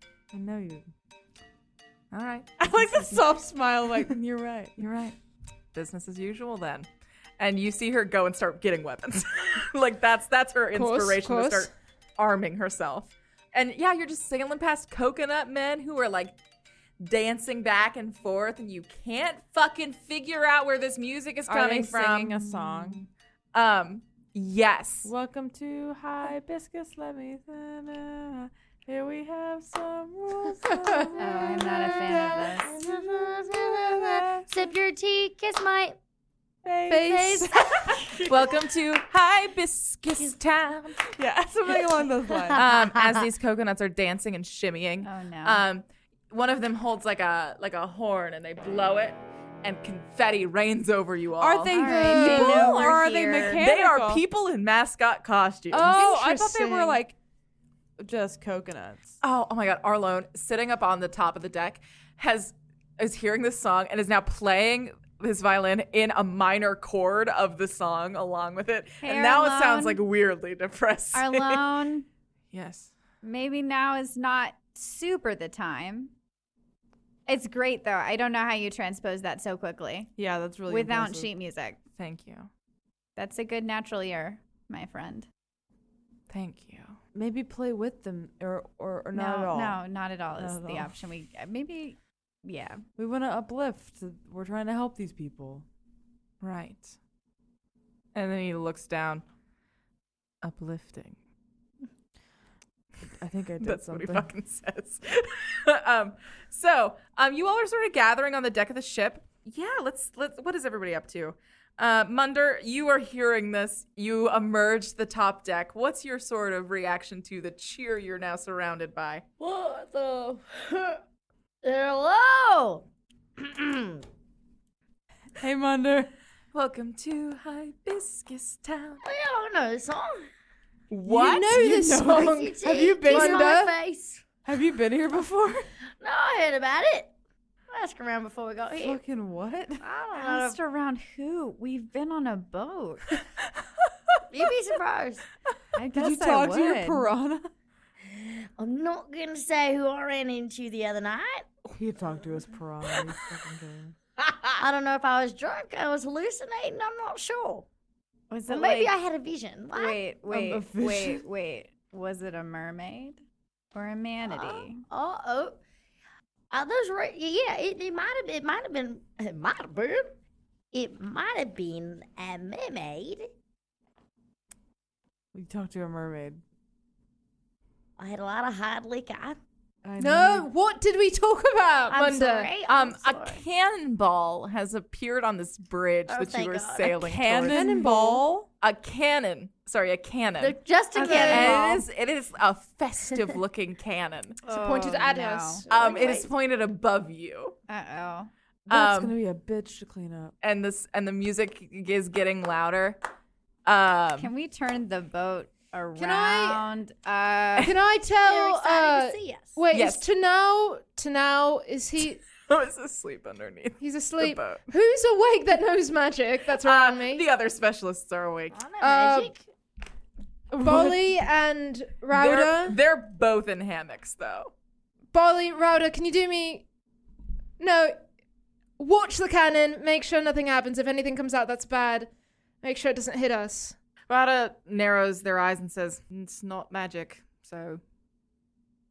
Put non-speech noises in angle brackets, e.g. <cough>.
I know you. All right, I like the soft smile. <laughs> Like you're right. you're right. Business as usual then. And you see her go and start getting weapons. <laughs> like that's that's her Course, inspiration course. to start arming herself. And yeah, you're just sailing past coconut men who are like dancing back and forth, and you can't fucking figure out where this music is coming from. singing a song? Um, yes. <laughs> Welcome to Hibiscus. Let me. na-na. Here we have some rules. Oh, I'm not a fan of this. Sip your tea, kiss my Face. Welcome to Hibiscus Town. <laughs> yeah, something along those lines. Um, as these coconuts are dancing and shimmying. Oh Uh-huh. no. Uh, Um, one of them holds like a like a horn, and they blow it, and confetti rains over you all. Are they All right, they people know or we're are they here. They mechanical? They <laughs> are people in mascot costumes. Oh, I thought they were Interesting. like just coconuts. Oh, oh my God. Arlone, sitting up on the top of the deck, has is hearing this song and is now playing his violin in a minor chord of the song along with it. Hey, and now it sounds Arlone. like weirdly depressing. Our loan, <laughs> yes. maybe now is not super the time. It's great though. I don't know how you transpose that so quickly Yeah, that's really without impressive. sheet music. Thank you. That's a good natural ear, my friend. Thank you. Maybe play with them or or, or not no, at all. no, not at all. Not Is at the all. option we uh, maybe? Yeah, We want to uplift. We're trying to help these people. Right. And then he looks down. Uplifting. I think I did That's something. what he fucking says. <laughs> um, so um, you all are sort of gathering on the deck of the ship. Yeah, let's let's. What is everybody up to? Uh, Munder, you are hearing this. You emerge to the top deck. What's your sort of reaction to the cheer you're now surrounded by? What the? Hello. <clears throat> hey, Munder. Welcome to Hibiscus Town. I don't know this song. What? You know this song. Have you been It's on my there? face. Have you been here before? No, I heard about it. Ask around before we got here. fucking <laughs> what? I Uh, don't know. asked around who? We've been on a boat. You'd be surprised. <laughs> I guess Did you I talk to your <laughs> would. piranha? I'm not gonna say who I ran into the other <laughs> night. He talked to his piranha. Are you fucking kidding me? I don't know if I was drunk, I was hallucinating. I'm not sure. Was Or it maybe like, I had a vision. What? wait, a wait, fish. wait, wait? Was it a mermaid or a manatee? Oh, oh. Are Uh, those right? Yeah, it, it might have. It might have been. It might have been. It might have been a mermaid. We talked to a mermaid. I had a lot of hard liquor. I No, what did we talk about, I'm Munder? sorry. I'm Uh, Um, a sorry. cannonball has appeared on this bridge Oh, that you thank were God. A sailing. towards. Cannonball. A cannon. Sorry, a cannon. They're just a Okay. And cannonball. it is it is a festive looking cannon. <laughs> It's pointed Oh, at no. us. Um, it is pointed above you, Uh oh. That's Um, gonna be a bitch to clean up. and this and the music is getting louder. Um, Can we turn the boat I- around? <laughs> Uh, Can I They're tell? excited uh, to see us. wait, Yes. is Tanao? Tanao is he? <laughs> I was asleep underneath. He's asleep. boat. Who's awake that knows magic? That's Uh, around me. The other specialists are awake. I know uh, magic. Bolly and They're, Rauda. they're both in hammocks though. Bolly, Rauda, can you do me? No. Watch the cannon. Make sure nothing happens. If anything comes out, that's bad. Make sure it doesn't hit us. Rada narrows their eyes and says, "It's not magic, so